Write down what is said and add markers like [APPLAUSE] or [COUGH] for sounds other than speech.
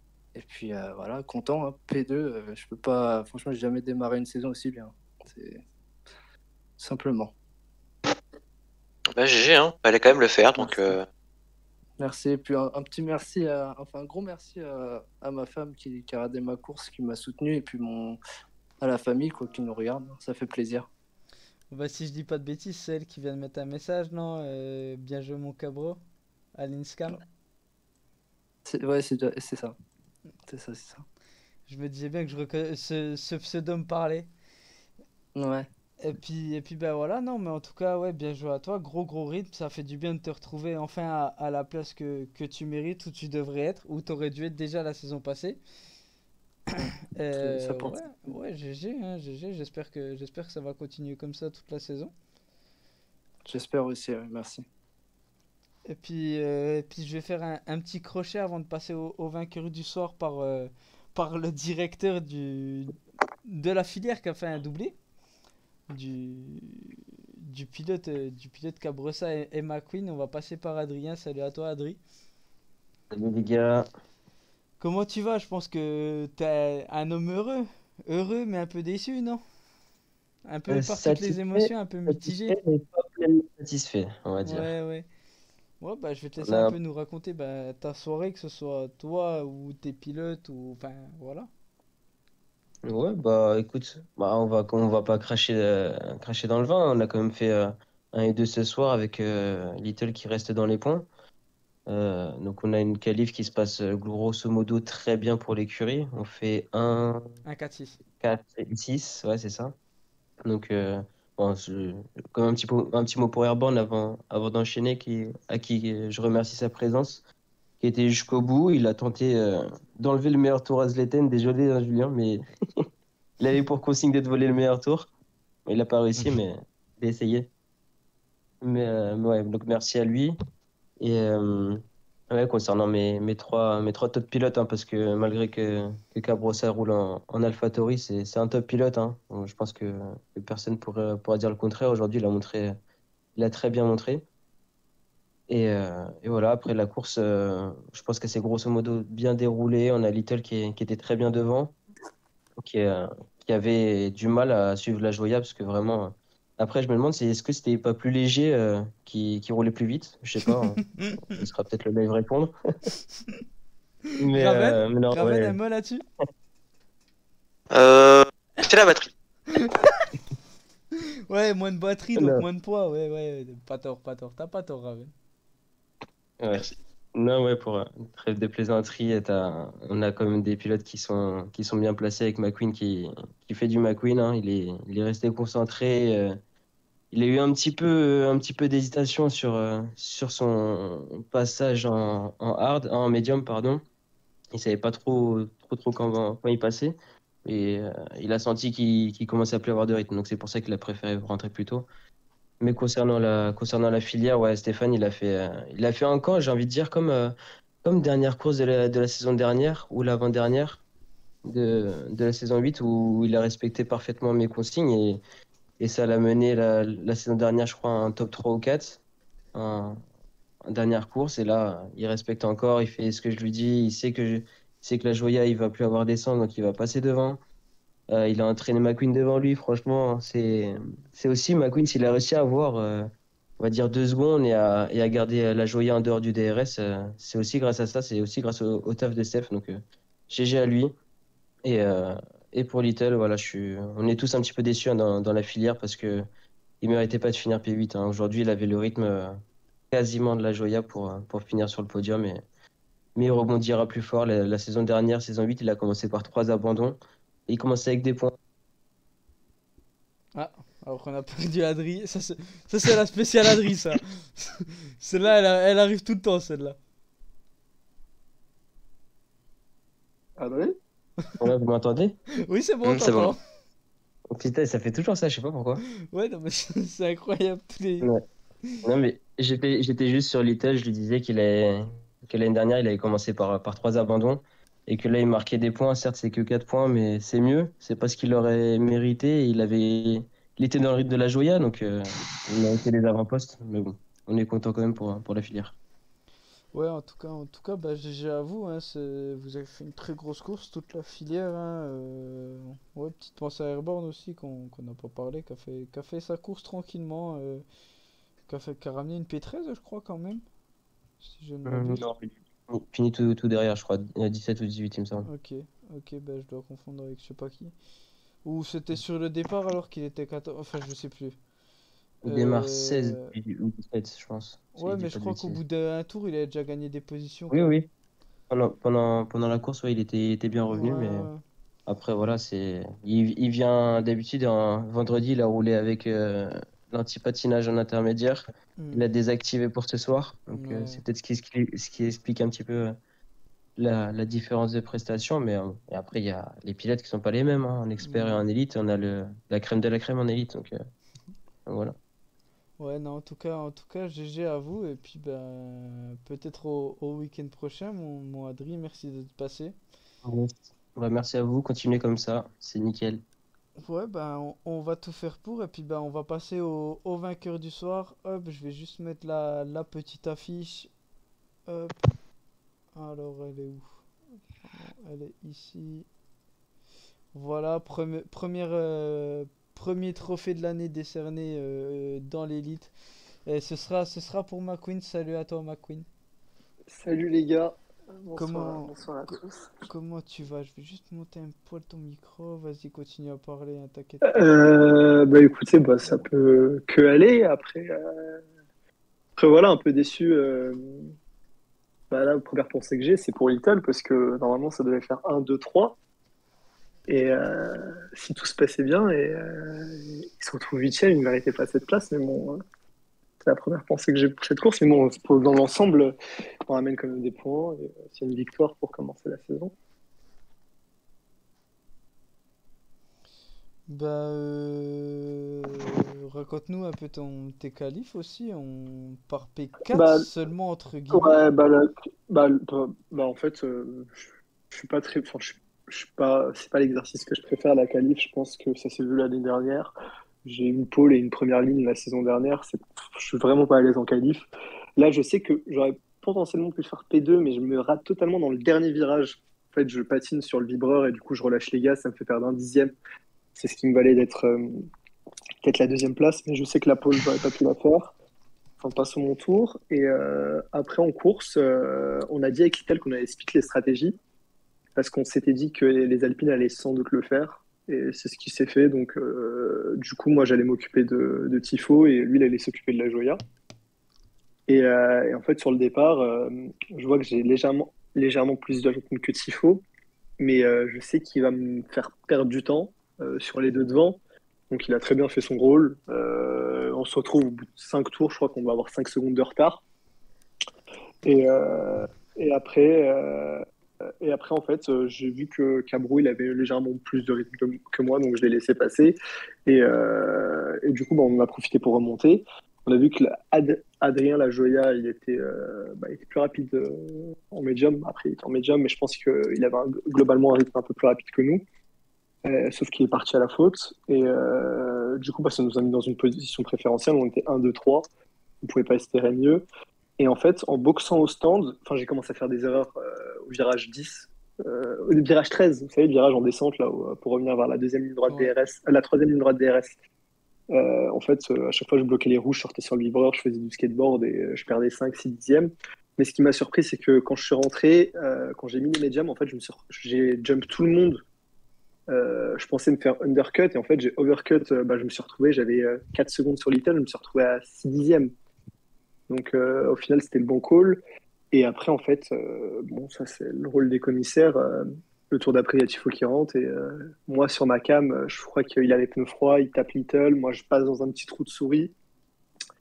Et puis euh, voilà, content. hein. P2, euh, je peux pas. Franchement, j'ai jamais démarré une saison aussi bien. C'est simplement. Bah, GG, hein, fallait quand même le faire, donc Merci. euh. Et puis un, un petit merci, à, enfin un gros merci à, à ma femme qui, qui a regardé ma course, qui m'a soutenu, et puis mon, à la famille quoi, qui nous regarde. Ça fait plaisir. Bah, si je dis pas de bêtises, c'est elle qui vient de mettre un message, non Euh, Bien joué, mon cabro. À l'Inscam. C'est, ouais, c'est, c'est ça. C'est ça, c'est ça. Je me disais bien que je reconna- ce, ce pseudo me parlait. Ouais. Et puis, et puis ben voilà, non, mais en tout cas, ouais, bien joué à toi. Gros, gros rythme. Ça fait du bien de te retrouver enfin à, à la place que, que tu mérites, où tu devrais être, où tu aurais dû être déjà la saison passée. [COUGHS] Euh, ça pense. ouais, ouais, GG, hein, GG. J'espère que, j'espère que ça va continuer comme ça toute la saison. J'espère aussi, ouais, merci. Et puis, euh, et puis je vais faire un, un petit crochet avant de passer au, au vainqueur du soir par, euh, par le directeur du, de la filière qui a fait un doublé. Du, du pilote, euh, du pilote Cabrossa et, et McQueen. On va passer par Adrien. Salut à toi, Adri. Salut les gars. Comment tu vas? Je pense que t'es un homme heureux. Heureux, mais un peu déçu, non? Un peu Euh, par toutes les émotions, un peu mitigé. Satisfait, mais pas pleinement satisfait, on va dire. Ouais, ouais. Ouais, bah, je vais te laisser Là- un peu nous raconter bah, ta soirée, que ce soit toi ou tes pilotes, ou enfin, voilà. Ouais, bah écoute, bah, on va, on va pas cracher, euh, cracher dans le vin. On a quand même fait euh, un et deux ce soir avec euh, Little qui reste dans les points. Euh, donc on a une qualif qui se passe grosso modo très bien pour l'écurie. On fait 1, Un 4-6. 4 et 6, ouais, c'est ça. Donc, bon, je- comme un petit, po- un petit mot pour Airborne avant, avant d'enchaîner, qui, à qui je remercie sa présence, qui était jusqu'au bout. Il a tenté euh, d'enlever le meilleur tour à Zleten. Désolé, hein, Julien, mais [LAUGHS] il avait pour consigne de voler le meilleur tour. Il n'a pas réussi, mais il a essayé. Mais, euh, ouais, donc merci à lui. Et euh, ouais, concernant mes, mes trois, mes trois top pilotes, hein, parce que malgré que, que Cabrossa roule en, en AlphaTauri, c'est, c'est un top pilote. hein. Donc, je pense que, que personne pourrait, pourra dire le contraire. Aujourd'hui, il a montré, il a très bien montré. Et, euh, et voilà, après la course, euh, je pense qu'elle s'est grosso modo bien déroulée. On a Little qui, est- qui était très bien devant, qui, euh, qui avait du mal à suivre la Joya, parce que vraiment. Après, je me demande, c'est, est-ce que c'était pas plus léger euh, qui, qui roulait plus vite? Je sais pas. hein. [LAUGHS] Ce sera peut-être le live répondre. [LAUGHS] Mais, Raven euh, mais non, Raven, ouais. un mot là-dessus? Euh, c'est la batterie. [LAUGHS] Ouais, moins de batterie, donc Non. moins de poids. Ouais, ouais, pas tort, pas tort. T'as pas tort, Raven. Ouais. Non, ouais, pour euh, trêve de plaisanterie, on a quand même des pilotes qui sont, qui sont bien placés avec McQueen qui, qui fait du McQueen. hein. Il est, il est resté concentré. euh, il a eu un petit peu, un petit peu d'hésitation sur, euh, sur son passage en, en hard, en medium, pardon. Il savait pas trop, trop, trop quand, il passait. Et il a senti qu'il qu'il commençait à plus avoir de rythme. Donc c'est pour ça qu'il a préféré rentrer plus tôt. Mais concernant la, concernant la filière, ouais, Stéphane, il a fait, euh, il a fait un j'ai envie de dire, comme, euh, comme dernière course de la, de la saison dernière ou l'avant-dernière de, de la saison 8 où il a respecté parfaitement mes consignes et, et ça l'a mené la, la saison dernière, je crois, un top 3 ou 4 en, en dernière course. Et là, il respecte encore, il fait ce que je lui dis, il sait que, il sait que la Joya, il va plus avoir descendre, donc il va passer devant. Euh, il a entraîné McQueen devant lui, franchement, c'est aussi McQueen s'il a réussi à avoir, euh, on va dire, deux secondes et à, et à garder la Joya en dehors du DRS, euh, c'est aussi grâce à ça, c'est aussi grâce au, taf de Steph, donc euh, GG à lui. Et, euh, et pour Little, voilà, je suis, on est tous un petit peu déçus hein, dans, dans la filière parce que il méritait pas de finir P8. hein. Aujourd'hui, il avait le rythme euh, quasiment de la Joya pour, euh, pour finir sur le podium, mais il rebondira plus fort. La, la saison dernière, saison 8, il a commencé par trois abandons. Et il commençait avec des points. Alors qu'on a perdu Adri. Ça, c'est ça, c'est la spéciale Adri, ça. [LAUGHS] Celle-là, elle, a- elle arrive tout le temps, celle-là. Adrien Voilà, vous m'entendez? Oui, c'est bon, Mm, c'est bon. Oh, putain, ça fait toujours ça, je sais pas pourquoi. Ouais, non, mais c'est [LAUGHS] c'est incroyable. Tous les... Ouais. Non, mais j'étais, j'étais juste sur Little, je lui disais qu'il est, que l'année dernière, il avait commencé par, par trois abandons et que là, il marquait des points. Certes, c'est que 4 points, mais c'est mieux. C'est pas ce qu'il aurait mérité. Il avait, il était dans le rythme de la Joya, donc euh, il a été les avant-postes. Mais bon, on est content quand même pour, pour la filière. Ouais, en tout cas, en tout cas bah, GG à vous. Hein, vous avez fait une très grosse course, toute la filière. Hein, euh, Ouais, petite pensée à Airborne aussi, qu'on qu'on n'a pas parlé, qui a fait, qui a fait sa course tranquillement. euh, qui a, fait, qui a ramené une P13, je crois, quand même. Si je ne non, il finit tout, tout derrière, je crois, à 17 ou 18, il me semble. Ok, ok, bah je dois confondre avec je sais pas qui. Ou c'était sur le départ alors qu'il était 14, enfin je sais plus. Il démarre Euh, 16 ou 17, je pense. Ouais, mais je crois qu'au bout d'un tour, il avait déjà gagné des positions. Oui, quoi. oui. Pendant, pendant, pendant la course, ouais, il était, il était bien revenu, Ouais, mais. Après, voilà, c'est il, il vient d'habitude, un vendredi, il a roulé avec euh, l'anti-patinage en intermédiaire. Il l'a désactivé pour ce soir. Donc, euh, Ouais. c'est peut-être ce qui, expli- ce qui explique un petit peu euh, la, la différence de prestation. Mais euh, et après, il y a les pilotes qui sont pas les mêmes. hein. En expert et en élite, on a le, la crème de la crème en élite. Donc, euh, donc voilà. Ouais, non, en tout cas, en tout cas, GG à vous. Et puis, ben, peut-être au, au week-end prochain, mon, mon Adri, merci d'être passé. Bah, merci à vous. Continuez comme ça. C'est nickel. Ouais, ben, on, va tout faire pour. Et puis, ben, on va passer au, au vainqueur du soir. Hop, je vais juste mettre la, petite affiche. Hop. Alors, elle est où? Elle est ici. Voilà, première, euh, premier trophée de l'année décerné euh, dans l'élite. Et ce sera, ce sera pour McQueen. Salut à toi, McQueen. Salut les gars. Bonsoir, Comment- bonsoir à tous. Comment tu vas? Je vais juste monter un poil ton micro. Vas-y, continue à parler, hein, t'inquiète. Euh, bah écoutez, bah, ça peut que aller. Après, euh, après voilà, un peu déçu. euh, Bah, là, la première pensée que j'ai, c'est pour Little, parce que normalement, ça devait faire 1, 2, 3. Et euh, si tout se passait bien, et, euh, il se retrouve 8 il ne méritait pas cette place. Mais bon, euh, c'est la première pensée que j'ai pour cette course. Mais bon, dans l'ensemble, on ramène quand même des points. et, euh, C'est une victoire pour commencer la saison. Bah, euh, raconte-nous un peu ton, tes qualifs aussi. On part P4 Bah, seulement, entre guillemets. Ouais, bah, bah, en fait, euh, je, suis pas très. Enfin, je, je suis pas. C'est pas l'exercice que je préfère, la qualif. Je pense que ça s'est vu l'année dernière. J'ai une pole et une première ligne la saison dernière. Je suis vraiment pas à l'aise en qualif. Là, je sais que j'aurais potentiellement pu faire P2, mais je me rate totalement dans le dernier virage. En fait, je patine sur le vibreur et du coup, je relâche les gars. Ça me fait perdre un dixième. C'est ce qui me valait d'être euh, peut-être la deuxième place, mais je sais que la pole, j'aurais pas pu la faire. Enfin, passons mon tour. Et euh, après, en course, euh, on a dit avec Little qu'on allait split les stratégies parce qu'on s'était dit que les Alpines allaient sans doute le faire. Et c'est ce qui s'est fait. Donc, euh, du coup, moi, j'allais m'occuper de, Tifo et lui, il allait s'occuper de la Joya. Et, euh, en fait, sur le départ, euh, je vois que j'ai légèrement, légèrement plus de rythme que Tifo, mais je sais qu'il va me faire perdre du temps sur les deux devant. Donc, il a très bien fait son rôle. On se retrouve au bout de 5 tours, je crois qu'on va avoir 5 secondes de retard. Et, et après, et après, en fait, euh, j'ai vu que Cabrou, avait légèrement plus de rythme que, moi, donc je l'ai laissé passer. Et, euh, du coup, bah, on a profité pour remonter. On a vu que Adrien Lajoya, euh, bah, il était plus rapide euh, en médium. Après, il était en médium, mais je pense qu'il avait globalement un rythme un peu plus rapide que nous. Euh, sauf qu'il est parti à la faute. Et euh, du coup, bah, ça nous a mis dans une position préférentielle. On était 1, 2, 3. On ne pouvait pas espérer mieux. Et en fait, en boxant au stand, enfin, j'ai commencé à faire des erreurs euh, au virage 10, euh, au virage 13, vous savez, le virage en descente, là, où, euh, pour revenir vers la deuxième ligne droite Ouais. DRS, la troisième ligne droite DRS. Euh, en fait, à chaque fois, je bloquais les rouges, je sortais sur le vibreur, je faisais du skateboard et je perdais 5, 6 dixièmes. Mais ce qui m'a surpris, c'est que quand je suis rentré, quand j'ai mis les médiums, en fait, j'ai jump tout le monde. Euh, je pensais me faire undercut et en fait, j'ai overcut. euh, bah, je me suis retrouvé, j'avais euh, 4 secondes sur Little, je me suis retrouvé à 6 dixièmes. Donc, euh, au final, c'était le bon call. Et après, en fait, euh, bon, ça, c'est le rôle des commissaires. euh, le tour d'après, il y a Tifo qui rentre. Et moi, sur ma cam, je crois qu'il a les pneus froids, il tape Little. Moi, je passe dans un petit trou de souris.